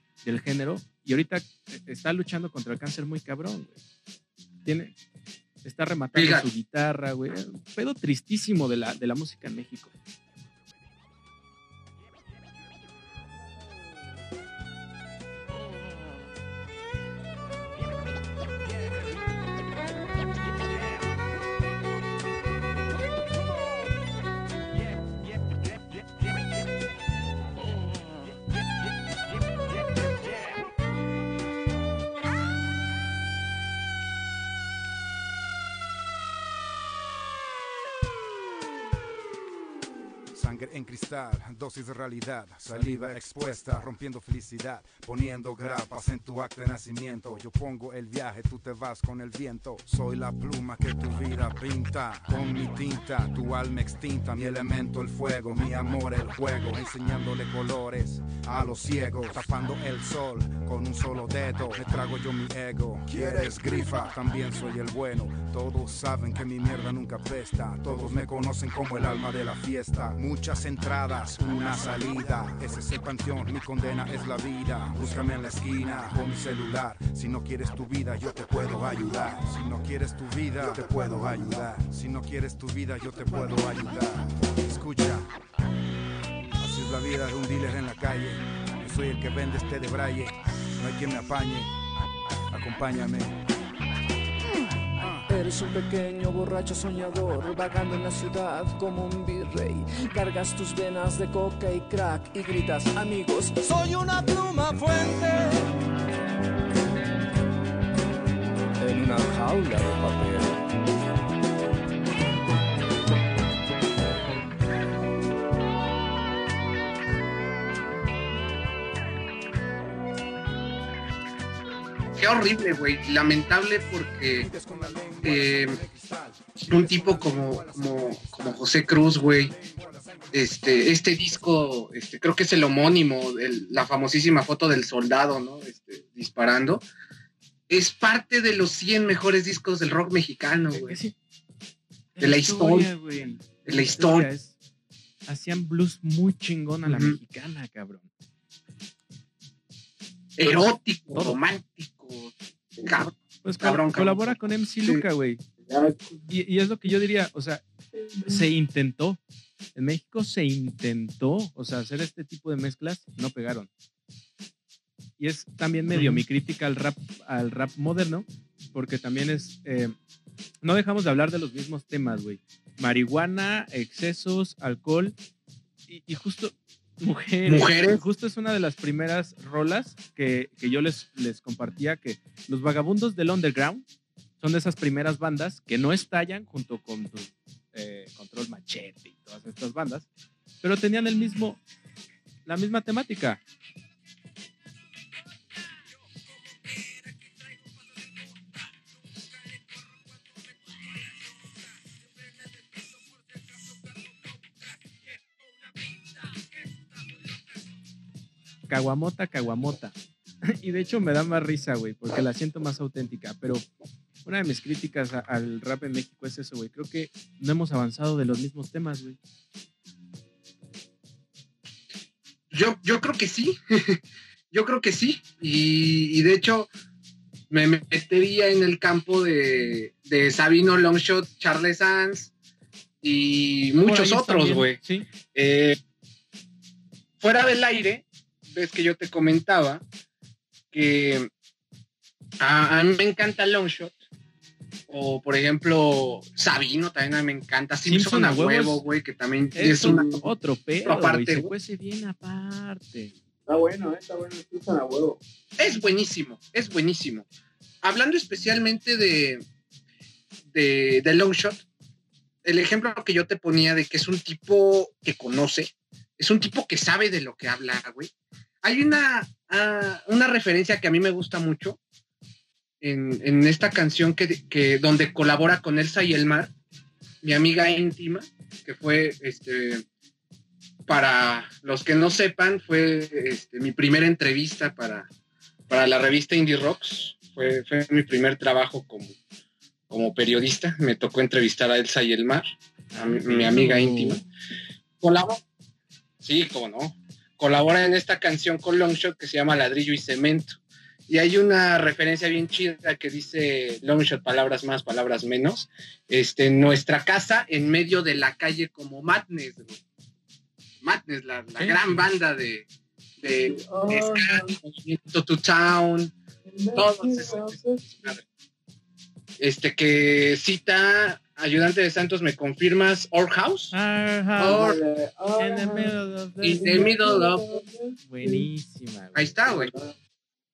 del género. Y ahorita eh, está luchando contra el cáncer muy cabrón, güey. Tiene, está rematando Fíjate. su guitarra, güey. Un pedo tristísimo de la, de la música en México. Sangre en cristal, dosis de realidad, saliva expuesta, rompiendo felicidad, poniendo grapas en tu acto de nacimiento. Yo pongo el viaje, tú te vas con el viento. Soy la pluma que tu vida pinta, con mi tinta, tu alma extinta, mi elemento el fuego, mi amor el juego, enseñándole colores a los ciegos, tapando el sol con un solo dedo. Me trago yo mi ego. ¿Quieres grifa? También soy el bueno. Todos saben que mi mierda nunca pesta. Todos me conocen como el alma de la fiesta. Muchas entradas, una salida. Ese es el panteón, mi condena es la vida. Búscame en la esquina con mi celular. Si no quieres tu vida, yo te puedo ayudar. Si no quieres tu vida, yo te puedo ayudar. Si no quieres tu vida, yo te puedo ayudar. Escucha. Así es la vida de un dealer en la calle. Yo soy el que vende este de braille. No hay quien me apañe. Acompáñame. Eres un pequeño borracho soñador, vagando en la ciudad como un virrey. Cargas tus venas de coca y crack y gritas, amigos, soy una pluma fuente. En una jaula de papel. Qué horrible, güey. Lamentable porque eh, un tipo como, como, como José Cruz, güey. Este, este disco, este, creo que es el homónimo, el- la famosísima foto del soldado, ¿no? Este, disparando. Es parte de los 100 mejores discos del rock mexicano, güey. sí. De la historia, güey. de la historia. es- hacían blues muy chingón a la mexicana, cabrón. Erótico, Todo. romántico. Cabrón. Pues Cabrón, cabrón. colabora con MC Luca, güey. Y, y es lo que yo diría, o sea, se intentó. En México se intentó, o sea, hacer este tipo de mezclas, no pegaron. Y es también medio mi crítica al rap, al rap moderno, porque también es, eh, no dejamos de hablar de los mismos temas, güey. Marihuana, excesos, alcohol y, y justo mujeres. Mujeres. Justo es una de las primeras rolas que, que yo les, les compartía, que los vagabundos del underground son de esas primeras bandas que no estallan junto con tu, eh, Control Machete y todas estas bandas, pero tenían el mismo, la misma temática. Caguamota, caguamota. Y de hecho me da más risa, güey, porque la siento más auténtica. Pero una de mis críticas a- al rap en México es eso, güey. Creo que no hemos avanzado de los mismos temas, güey. Yo, yo creo que sí. yo creo que sí. Y, y de hecho, me metería en el campo de, de Sabino Longshot, Charles Sanz y muchos otros, güey. Sí. Eh, fuera del aire, ves que yo te comentaba que a, a mí me encanta Longshot O, por ejemplo, Sabino también a mí me encanta. Simpson, Simpson a huevo, güey, que también Es, es una. otro pedo, aparte, güey. Se bien aparte. Está bueno, eh, está bueno, Simpson a huevo. Es buenísimo, es buenísimo. Hablando especialmente de, de, de Longshot, el ejemplo que yo te ponía de que es un tipo que conoce, es un tipo que sabe de lo que habla, güey. Hay una, ah, una referencia que a mí me gusta mucho en, en esta canción que, que donde colabora con Elsa y el Mar, mi amiga íntima, que fue este para los que no sepan, fue este, mi primera entrevista para, para la revista Indie Rocks. Fue, fue mi primer trabajo como, como periodista. Me tocó entrevistar a Elsa y el Mar, a mi, mi amiga íntima. Colabora. Sí, cómo no. Colabora en esta canción con Longshot que se llama Ladrillo y Cemento. Y hay una referencia bien chida que dice Longshot, palabras más, palabras menos. Este, nuestra casa en medio de la calle como Madness, güey. Madness, la, la gran banda de, de, Oh, to Town, todos esos- este que cita ayudante de Santos, ¿me confirmas? Or House. Ah, Or- in the middle of the- In the middle of- Buenísima, güey. Ahí está, güey.